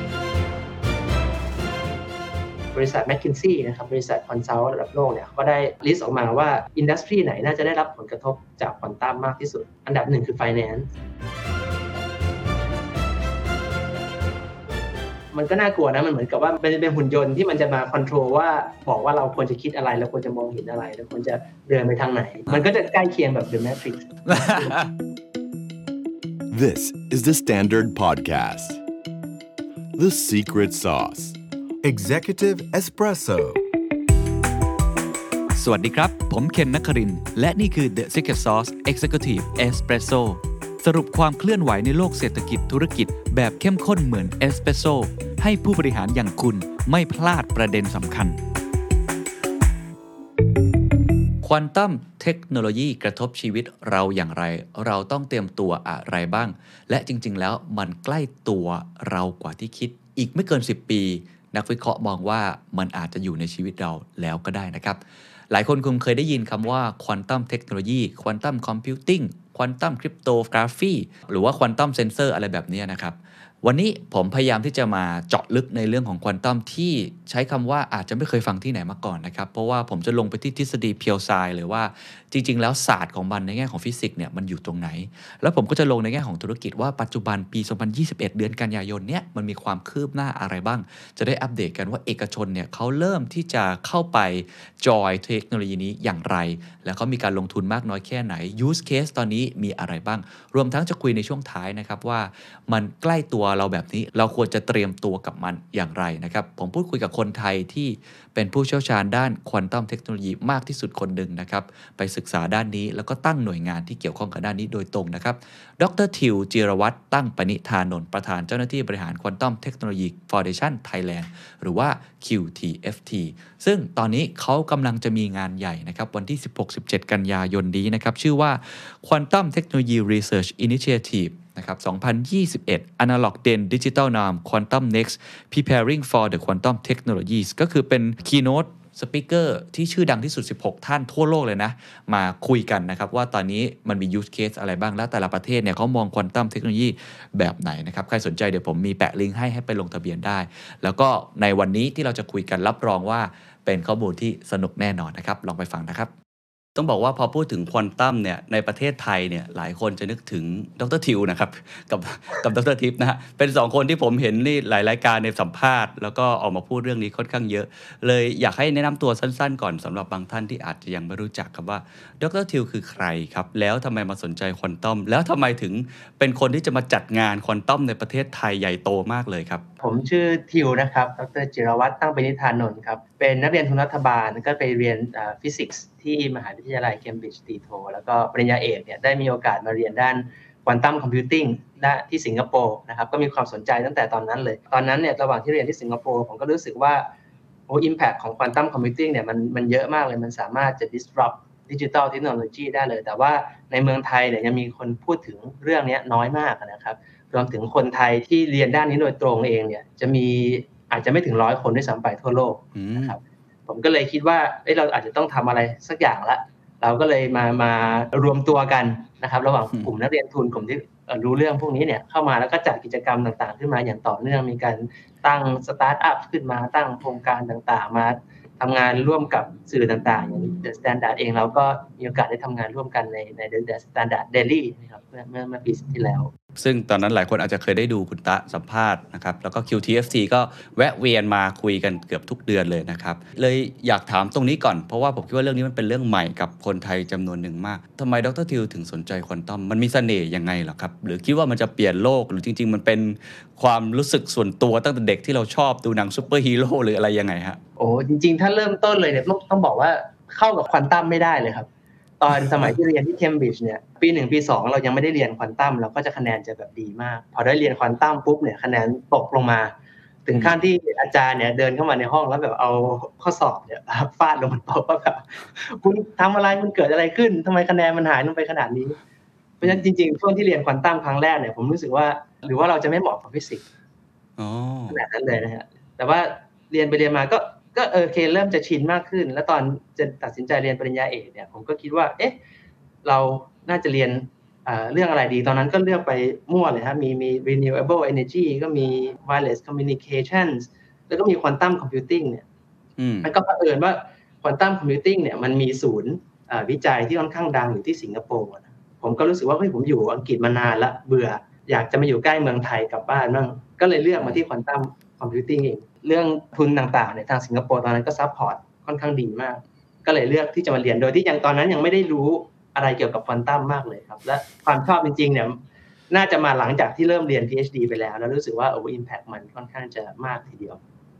บริษัท m c k คินซี่นะครับบริษัทคอนซัลท์ระดับโลกเนี่ยเขาก็ได้ลิสต์ออกมาว่าอินดัสทรีไหนน่าจะได้รับผลกระทบจากควอนตัมมากที่สุด อันดับหนึ่งคือ Finance มันก็น่ากลัวนะมันเหมือนกับว่าเป็นเป็นหุ่นยนต์ที่มันจะมาคอนโทรลว่าบอกว่าเราควรจะคิดอะไรเราควรจะมองเห็นอะไรเราควรจะเดินไปทางไหน มันก็จะใกล้เคียงแบบ The Matrix This is the Standard Podcast. The Secret Sauce. Executive Espresso สวัสดีครับ ผมเคนนักครินทร์และนี่คือ The Secret Sauce Executive Espresso สรุปความเคลื่อนไหวในโลกเศรษฐกิจธุรกิจ แบบเข้มข้นเหมือนเอสเปรสโซให้ผู้บริหารอย่างคุณไม่พลาดประเด็นสำคัญ ควอนตัมเทคโนโลยีกระทบชีวิตเราอย่างไร เราต้องเตรียมตัวอะไรบ้าง และจริง ๆ แล้วมันใกล้ตัวเรากว่าที่คิด อีกไม่เกิน 10 ปี นักวิเคราะห์มองว่ามันอาจจะอยู่ในชีวิตเราแล้วก็ได้นะครับ หลายคนคงเคยได้ยินคำว่าควอนตัมเทคโนโลยีควอนตัมคอมพิวติ้ง ควอนตัมคริปโตกราฟีหรือว่าควอนตัมเซนเซอร์อะไรแบบนี้นะครับ วันนี้ผมพยายามที่จะมาเจาะลึกในเรื่องของควอนตัมที่ใช้คำว่าอาจจะไม่เคยฟังที่ไหนมาก่อนนะครับ เพราะว่าผมจะลงไปที่ทฤษฎีเพียวไซหรือว่าจริง ๆ แล้วศาสตร์ของมันในแง่ของฟิสิกส์เนี่ยมันอยู่ตรงไหน แล้วผมก็จะลงในแง่ของธุรกิจว่าปัจจุบันปี 2021 เดือนกันยายนเนี่ยมันมีความคืบหน้าอะไรบ้าง จะได้อัปเดตกันว่าเอกชนเนี่ยเขาเริ่มที่จะเข้าไปจอยเทคโนโลยีนี้อย่างไร แล้วเขามีการลงทุนมากน้อยแค่ไหน use case ตอนนี้มีอะไรบ้าง รวมทั้งจะคุยในช่วงท้ายนะครับว่ามันใกล้ตัวเราแบบนี้ เราควรจะเตรียมตัวกับมันอย่างไรนะครับ ผมพูดคุยกับคนไทยที่ เป็นผู้เชี่ยวชาญด้านควอนตัมเทคโนโลยีมากที่สุดคนหนึ่งนะครับ ไปศึกษาด้านนี้แล้วก็ตั้งหน่วยงานที่เกี่ยวข้องกับด้านนี้โดยตรงนะครับ ดรทิวจิรวัตรตั้งปณิธานนท์ประธานเจ้าหน้าที่บริหารควอนตัมเทคโนโลยีฟาวเดชั่นไทยแลนด์หรือว่า QTFT ซึ่งตอนนี้เขากำลังจะมีงานใหญ่นะครับวันที่ 16-17 กันยายนนี้นะครับชื่อว่า Quantum Technology Research Initiative นะครับ2021 Analog Den Digital Norm Quantum Next Preparing for the Quantum Technologies ก็คือเป็นคีโนตสปิเกอร์ที่ชื่อดังที่สุด 16 ท่านทั่วโลกเลยนะ มาคุยกันนะครับ ว่าตอนนี้มันมียูสเคสอะไรบ้าง และแต่ละประเทศเนี่ยเขามองควอนตัมเทคโนโลยีแบบไหนนะครับ ใครสนใจเดี๋ยวผมมีแปะลิงก์ให้ให้ไปลงทะเบียนได้ แล้วก็ในวันนี้ที่เราจะคุยกันรับรองว่าเป็นข้อมูลที่สนุกแน่นอนนะครับ ลองไปฟังนะครับ ต้องบอกว่าพอพูดถึงควอนตัมเนี่ยในประเทศไทยเนี่ยหลายคนจะนึกถึงดรทิวนะครับกับกับดรทิพย์นะฮะเป็นสองคนที่ผมเห็นนี่หลายรายการในสัมภาษณ์ แล้วก็ออกมาพูดเรื่องนี้ค่อนข้างเยอะ เลยอยากให้แนะนำตัวสั้นๆ ก่อนสำหรับบางท่านที่อาจจะยังไม่รู้จักครับว่าดรทิวคือใครครับแล้วทำไมมาสนใจควอนตัมแล้วทำไมถึงเป็นคนที่จะมาจัดงานควอนตัมในประเทศไทยใหญ่โตมากเลยครับผมชื่อทิวนะครับดรจิรวัตรตั้งปณิธานนท์ครับเป็นนักเรียนทุนรัฐบาลก็ไปเรียนฟิสิกส์ ที่มหาวิทยาลัยเคมบริดจ์ตีโทแล้วก็ปริญญาเอกเนี่ยได้มีโอกาสมาเรียนด้านควอนตัมคอมพิวติ้งที่สิงคโปร์นะครับก็มีความสนใจตั้งแต่ตอนนั้นเลย ตอนนั้นเนี่ยระหว่างที่เรียนที่สิงคโปร์ผมก็รู้สึกว่าโอ้อิมแพคของควอนตัมคอมพิวติ้งเนี่ยมันมันเยอะมากเลยมันสามารถจะ disrupt ดิจิตอลเทคโนโลยีได้เลย แต่ว่าในเมืองไทยเนี่ยยังมีคนพูดถึงเรื่องนี้น้อยมากนะครับรวมถึงคนไทยที่เรียนด้านนี้โดยตรงเองเนี่ยจะมีอาจจะไม่ถึงร้อยคนด้วยซ้ำไปทั่วโลกนะครับ ผมก็เลยคิดว่าเเราอาจจะต้องทำอะไรสักอย่างละเราก็เลยมามารวมตัวกันนะครับ ระหว่างกลุ่มนักเรียนทุนกลุ่มที่รู้เรื่องพวกนี้เนี่ยเข้ามาแล้วก็จัดกิจกรรมต่างๆ ขึ้นมาอย่างต่อเนื่องมีการตั้งสตาร์ทอัพขึ้นมาตั้งโครงการต่างๆ มาทำงานร่วมกับสื่อต่างๆอย่าง The Standard เองเราก็มีโอกาสได้ทำงานร่วมกันในใน The Standard Daily นะครับเมื่อเมื่อเมื่อปีที่แล้ว ซึ่งตอนนั้นหลายคนอาจจะเคยได้ดูคุณตะสัมภาษณ์นะครับแล้วก็ QTFT ก็แวะเวียนมาคุยกันเกือบทุกเดือนเลยนะครับเลยอยากถามตรงนี้ก่อนเพราะว่าผมคิดว่าเรื่องนี้มันเป็นเรื่องใหม่กับคนไทยจำนวนหนึ่งมากทำไมดรทิวถึงสนใจควอนตัมมันมีเสน่ห์ยังไงหรอครับ หรือคิดว่ามันจะเปลี่ยนโลกหรือจริง ๆ มันเป็นความรู้สึกส่วนตัวตั้งแต่เด็กที่เราชอบดูหนังซูเปอร์ฮีโร่หรืออะไรยังไงฮะโอ้จริง ๆ ถ้าเริ่มต้นเลยเนี่ยต้องต้องบอกว่าเข้ากับควอนตัมไม่ได้เลยครับ ตอนสมัยที่เรียนที่เคมบริดจ์เนี่ยปีหนึ่งปีสองเรายังไม่ได้เรียนควอนตัมเราก็จะคะแนนจะแบบดีมาก พอได้เรียนควอนตัมปุ๊บเนี่ยคะแนนตกลงมา ถึงขั้นที่อาจารย์เนี่ยเดินเข้ามาในห้องแล้วแบบเอาข้อสอบเนี่ยฟาดลงบนโต๊ะว่าแบบคุณทำอะไรมันเกิดอะไรขึ้นทำไมคะแนนมันหายลงไปขนาดนี้ เพราะฉะนั้นจริงๆช่วงที่เรียนควอนตัมครั้งแรกเนี่ยผมรู้สึกว่า หรือว่าเราจะไม่เหมาะกับฟิสิกส์ขนาดนั้นเลยนะฮะแต่ว่าเรียนไปเรียนมาก็ ก็เออเคเริ่มจะชินมากขึ้น แล้วตอนจะตัดสินใจเรียนปริญญาเอกเนี่ยผมก็คิดว่า เอ๊ะเราน่าจะเรียนเรื่องอะไรดีตอนนั้นก็เลือกไปมั่วเลยฮะมีมี renewable energy ก็มี wireless communications แล้วก็มี quantum computing เนี่ยมันก็เผอิญว่า quantum computing เนี่ยมันมีศูนย์วิจัยที่ค่อนข้างดังอยู่ที่สิงคโปร์ผมก็รู้สึกว่าเฮ้ยผมอยู่อังกฤษมานานละเบื่อ อยากจะมาอยู่ใกล้เมืองไทยกลับบ้านบ้างก็เลยเลือกมาที่ quantum computing เอง เรื่องทุนต่างๆในทางสิงคโปร์ตอนนั้นก็ซัพพอร์ตค่อนข้างดีมาก ก็เลยเลือกที่จะมาเรียนโดยที่ยังตอนนั้นยังไม่ได้รู้อะไรเกี่ยวกับควอนตัมมากเลยครับ และความชอบจริงๆเนี่ยน่าจะมาหลังจากที่เริ่มเรียน PhD ไปแล้ว แล้วรู้สึกว่าโอ้อิมแพคมันค่อนข้างจะมากทีเดียว